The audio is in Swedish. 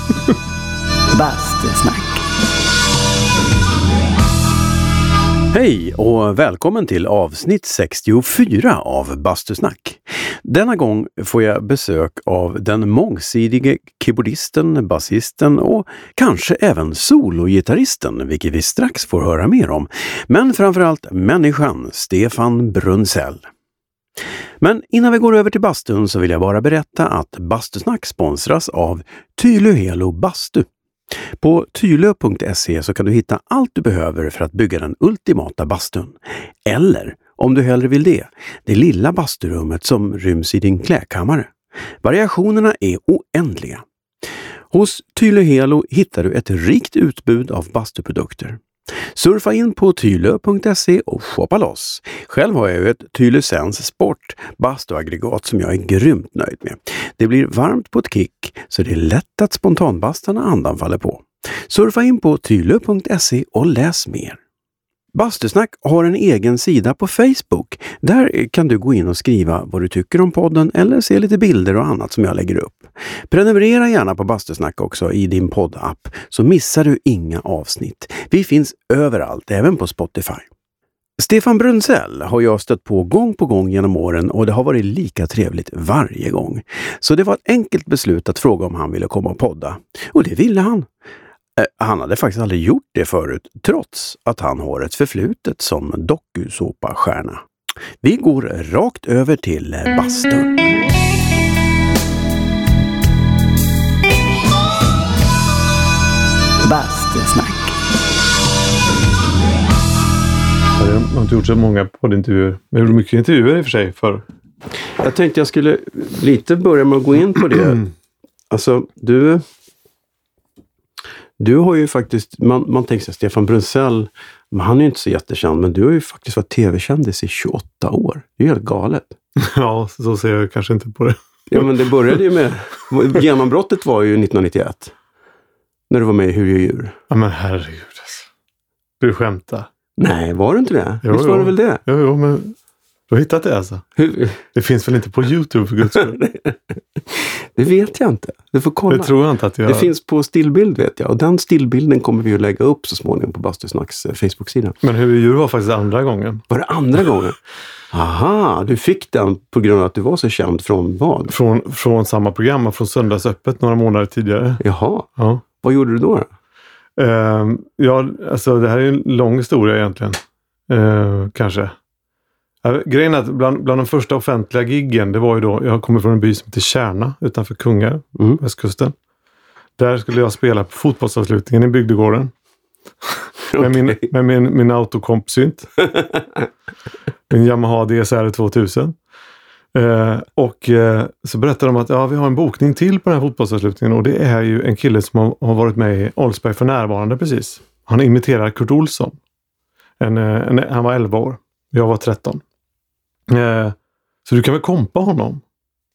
Bastusnack. Hej och välkommen till avsnitt 64 av Bastusnack. Denna gång får jag besök av den mångsidige keyboardisten, basisten och kanske även sologitarristen, vilket vi strax får höra mer om. Men framförallt människan Stefan Brunsell. Men innan vi går över till bastun så vill jag bara berätta att Bastusnack sponsras av Tyluhelo Bastu. På tylö.se så kan du hitta allt du behöver för att bygga den ultimata bastun. Eller, om du hellre vill det, det lilla basturummet som ryms i din kläkammare. Variationerna är oändliga. Hos Tylö Helo hittar du ett rikt utbud av bastuprodukter. Surfa in på tylö.se och shoppa loss. Själv har jag ju ett Tylösens Sport bastuaggregat som jag är grymt nöjd med. Det blir varmt på ett kick, så det är lätt att spontanbasta när andan faller på. Surfa in på tylö.se E och läs mer. Bastusnack har en egen sida på Facebook. Där kan du gå in och skriva vad du tycker om podden eller se lite bilder och annat som jag lägger upp. Prenumerera gärna på Bastusnack också i din poddapp så missar du inga avsnitt. Vi finns överallt, även på Spotify. Stefan Brunsell har jag stött på gång på gång genom åren och det har varit lika trevligt varje gång. Så det var ett enkelt beslut att fråga om han ville komma och podda. Och det ville han. Eh, Han hade faktiskt aldrig gjort det förut, trots att han har ett förflutet som dokusåpastjärna. Vi går rakt över till bastun. Bastusnack. Jag har inte gjort så många poddintervjuer. Men jag gjorde mycket intervjuer i och för sig för Jag tänkte jag skulle lite börja med att gå in på det. Alltså, du... Du har ju faktiskt... Man, man tänker sig Stefan Brunsell, men han är ju inte så jättekänd, men du har ju faktiskt varit tv-kändis i 28 år. Det är ju helt galet. Ja, så ser jag kanske inte på det. Ja, men det började ju med... Genombrottet var ju 1991. När du var med i Hur gör djur? Ja, men herregud alltså. Du skämtar. Nej, var det inte det? Jo, Visst var jo. det väl det? Jo, jo, men du har hittat det alltså? Hur? Det finns väl inte på YouTube för guds skull? Det vet jag inte. Du får kolla. Det tror jag inte att jag... Det finns på stillbild vet jag och den stillbilden kommer vi att lägga upp så småningom på Bastusnacks eh, Facebook-sida. Men hur djur var faktiskt andra gången. Var det andra gången? Aha, du fick den på grund av att du var så känd från vad? Från, från samma program, från Söndagsöppet några månader tidigare. Jaha, Ja. vad gjorde du då? då? Ehm, ja, alltså det här är ju en lång historia egentligen. Ehm, kanske. Ja, Grejen är att bland, bland de första offentliga giggen, det var ju då, jag kommer från en by som heter Kärna utanför Kungälv, Mm. västkusten. Där skulle jag spela på fotbollsavslutningen i bygdegården. Med min, med min, min autokompsynt. min Yamaha DSR 2000. Eh, och eh, så berättade de att ja, vi har en bokning till på den här fotbollsavslutningen och det är ju en kille som har, har varit med i Oldsberg för närvarande precis. Han imiterar Kurt Olsson. En, eh, en, han var 11 år. Jag var 13. Eh, så du kan väl kompa honom?